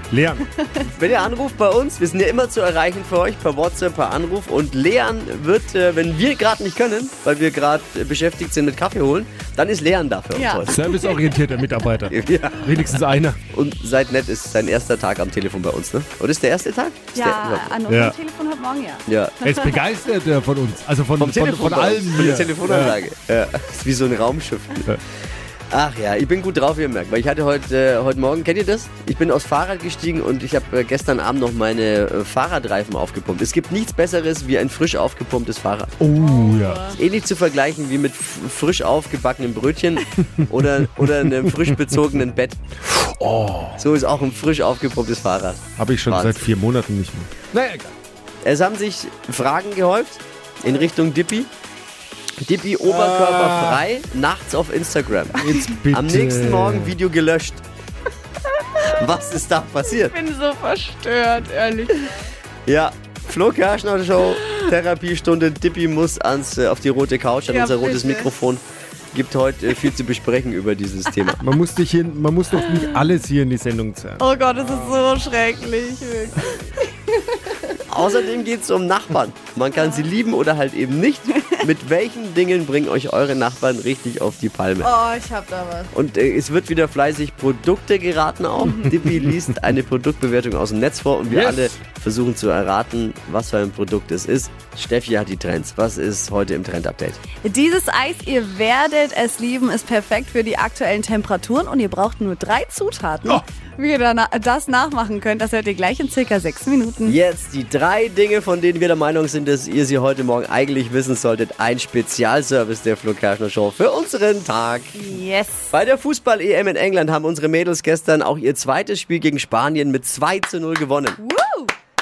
Leon, Wenn ihr anruft bei uns, wir sind ja immer zu erreichen für euch per WhatsApp, per Anruf. Und Leon wird, äh, wenn wir gerade nicht können, weil wir gerade äh, beschäftigt sind mit Kaffee holen, dann ist Leon da für uns Ja. heute. serviceorientierter Mitarbeiter. Ja. Wenigstens einer. Und seid nett, ist sein erster Tag am Telefon bei uns, ne? Oder ist der erste Tag? Ist Ja, Der, an unserem Ja. Telefon heute Morgen, ja. ja. Er ist begeistert äh, von uns. Also von, Vom von, Telefon von bei uns, allen Von hier. der Telefonanlage. Ja. Ist wie so ein Raumschiff. Ja. Ach ja, ich bin gut drauf, wie ihr merkt. Weil ich hatte heute, äh, heute Morgen, kennt ihr das? Ich bin aufs Fahrrad gestiegen und ich habe äh, gestern Abend noch meine äh, Fahrradreifen aufgepumpt. Es gibt nichts Besseres wie ein frisch aufgepumptes Fahrrad. Oh ja. Ähnlich zu vergleichen wie mit f- frisch aufgebackenem Brötchen oder, oder einem frisch bezogenen Bett. Oh. So ist auch ein frisch aufgepumptes Fahrrad. Habe ich schon Wahnsinn. seit vier Monaten nicht mehr. Naja, egal. Es haben sich Fragen gehäuft in Richtung Dippi. Dippi oberkörperfrei, nachts auf Instagram. Ah. Jetzt bitte. Am nächsten Morgen Video gelöscht. Was ist da passiert? Ich bin so verstört, ehrlich. Ja, Flo Kerschner Show, Therapiestunde. Dippi muss ans, äh, auf die rote Couch an Ja, unser rotes bitte. Mikrofon. Gibt heute äh, viel zu besprechen über dieses Thema. Man muss, dich hier, man muss doch nicht alles hier in die Sendung zerren. Oh Gott, das ist so schrecklich. wirklich. Außerdem geht es um Nachbarn. Man kann sie lieben oder halt eben nicht. Mit welchen Dingen bringen euch eure Nachbarn richtig auf die Palme? Oh, ich hab da was. Und äh, es wird wieder fleißig Produkte geraten auch. Dippi liest eine Produktbewertung aus dem Netz vor und wir Yes. alle versuchen zu erraten, was für ein Produkt es ist. Steffi hat die Trends. Was ist heute im Trend-Update? Dieses Eis, ihr werdet es lieben, ist perfekt für die aktuellen Temperaturen und ihr braucht nur drei Zutaten. Oh. Wie ihr dana- das nachmachen könnt, das hört ihr gleich in circa sechs Minuten. Jetzt die drei Dinge, von denen wir der Meinung sind, dass ihr sie heute Morgen eigentlich wissen solltet. Ein Spezialservice der Flo Kerschner Show für unseren Tag. Yes. Bei der Fußball-EM in England haben unsere Mädels gestern auch ihr zweites Spiel gegen Spanien mit 2 zu 0 gewonnen. Woo!